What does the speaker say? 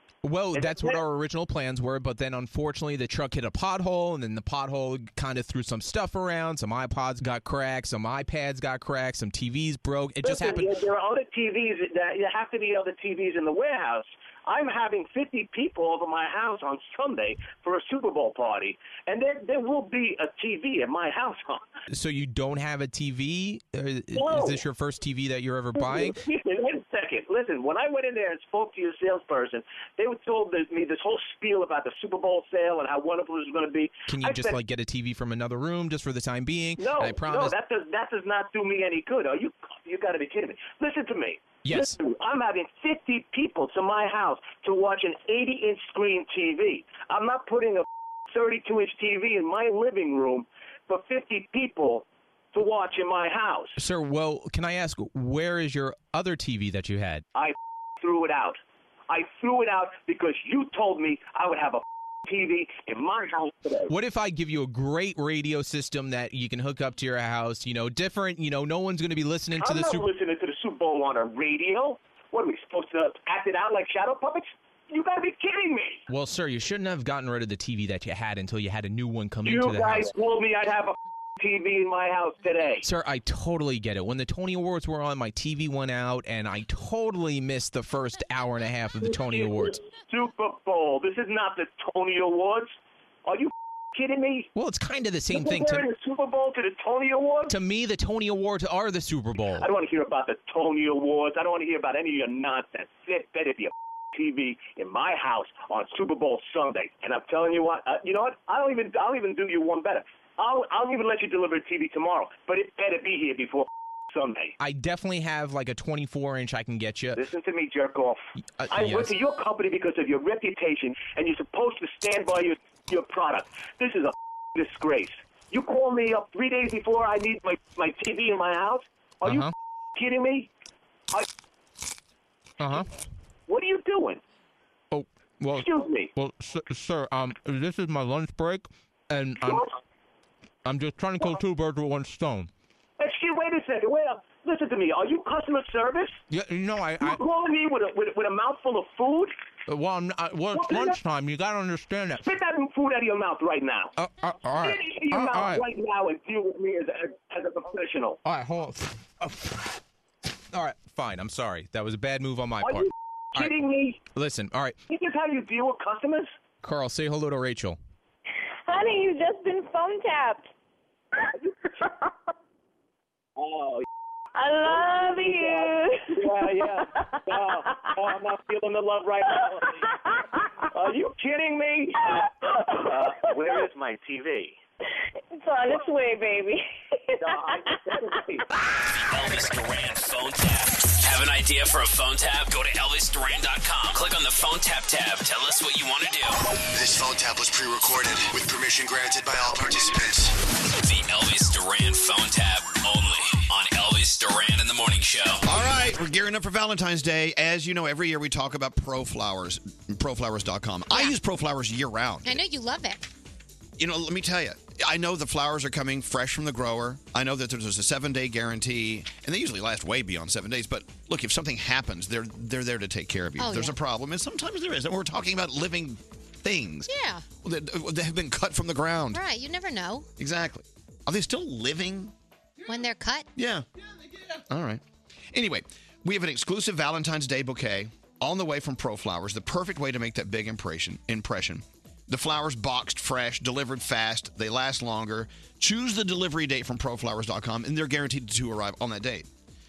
Well, that's what our original plans were, but then unfortunately the truck hit a pothole, and then the pothole kind of threw some stuff around. Some iPods got cracked, some iPads got cracked, some TVs broke. It just Listen, happened. There, there are other TVs that there have to be other TVs in the warehouse. I'm having 50 people over my house on Sunday for a Super Bowl party, and there there will be a TV at my house. On. So you don't have a TV? Or Is No. is this your first TV that you're ever buying? Wait a second. Listen, when I went in there and spoke to your salesperson, they were told this- me this whole spiel about the Super Bowl sale and how wonderful it was going to be. Can you I just said, like get a TV from another room just for the time being? No, I no, promise. that does that does not do me any good. Are you you got to be kidding me? Listen to me. Yes. Listen, I'm having 50 people to my house to watch an 80-inch screen TV. I'm not putting a 32-inch TV in my living room for 50 people to watch in my house. Sir, well, can I ask where is your other TV that you had? I threw it out. I threw it out because you told me I would have a TV in my house today. What if I give you a great radio system that you can hook up to your house? You know, different. You know, no one's going to be listening to I'm the not Super. listening to the Super Bowl on a radio. What are we supposed to act it out like shadow puppets? You gotta be kidding me! Well, sir, you shouldn't have gotten rid of the TV that you had until you had a new one come You into the guys house. told me I'd have a TV in my house today. Sir, I totally get it. When the Tony Awards were on, my TV went out, and I totally missed the first hour and a half of the Tony Awards. Super Bowl. This is not the Tony Awards. Are you kidding me? Well, it's kind of the same thing Comparing to the Super Bowl to the Tony Awards. to me. The Tony Awards are the Super Bowl. I don't want to hear about the Tony Awards. I don't want to hear about any of your nonsense. Sit better be a TV in my house on Super Bowl Sunday. And I'm telling you what, uh, you know what? I'll even I'll even do you one better. I'll I'll even let you deliver a TV tomorrow, but it better be here before Sunday. I definitely have like a 24 inch I can get you. Listen to me, jerk off. I yes. went to your company because of your reputation, and you're supposed to stand by your your product. This is a disgrace. You call me up three days before I need my my TV in my house. Are Uh-huh. you kidding me? Are, Uh huh. what are you doing? Oh, well. Excuse me. Well, sir, sir, um, this is my lunch break, and I'm, I'm just trying to kill two birds with one stone. Excuse. Wait a second. Wait up. Listen to me. Are you customer service? Yeah, you know, I. I Uh, You're calling me with a with, a- with a mouthful of food. well, I'm, I, well, it's What is that? lunchtime. You gotta understand that. Spit that food out of your mouth right now. Uh, uh, all Spit right. it in your all mouth right. right now and deal with me as a, as a professional. All right, hold on. All right, fine. I'm sorry. That was a bad move on my Are part. you All right, kidding me? Listen, all right, This is how you deal with customers? Carl, say hello to Rachel. Honey, you've just been phone tapped. Oh, I love you. Yeah, yeah. Oh, oh, I'm not feeling the love right now. Are you kidding me? Uh, where is my TV? It's on its way, baby. Elvis Duran phone tap. Have an idea for a phone tap? Go to ElvisDuran.com. Click on the phone tap tab. Tell us what you want to do. This phone tap was pre-recorded with permission granted by all participants. The Elvis Duran phone tap only on Elvis Duran in the Morning Show. All right, we're gearing up for Valentine's Day. As you know, every year we talk about Pro Flowers, proflowers.com. I use Pro Flowers year round. I know you love it. You know, let me tell you, I know the flowers are coming fresh from the grower. I know that there's a seven day guarantee, and they usually last way beyond seven days. But look, if something happens, they're they're there to take care of you. Oh, if there's yeah. a problem, and sometimes there is, and we're talking about living things. Yeah. That, that have been cut from the ground. Right. You never know Exactly. Are they still living? when they're cut. Yeah. All right. Anyway, we have an exclusive Valentine's Day bouquet on the way from Pro Flowers, the perfect way to make that big impression. Impression. The flowers boxed fresh, delivered fast, they last longer. Choose the delivery date from proflowers.com and they're guaranteed to arrive on that date.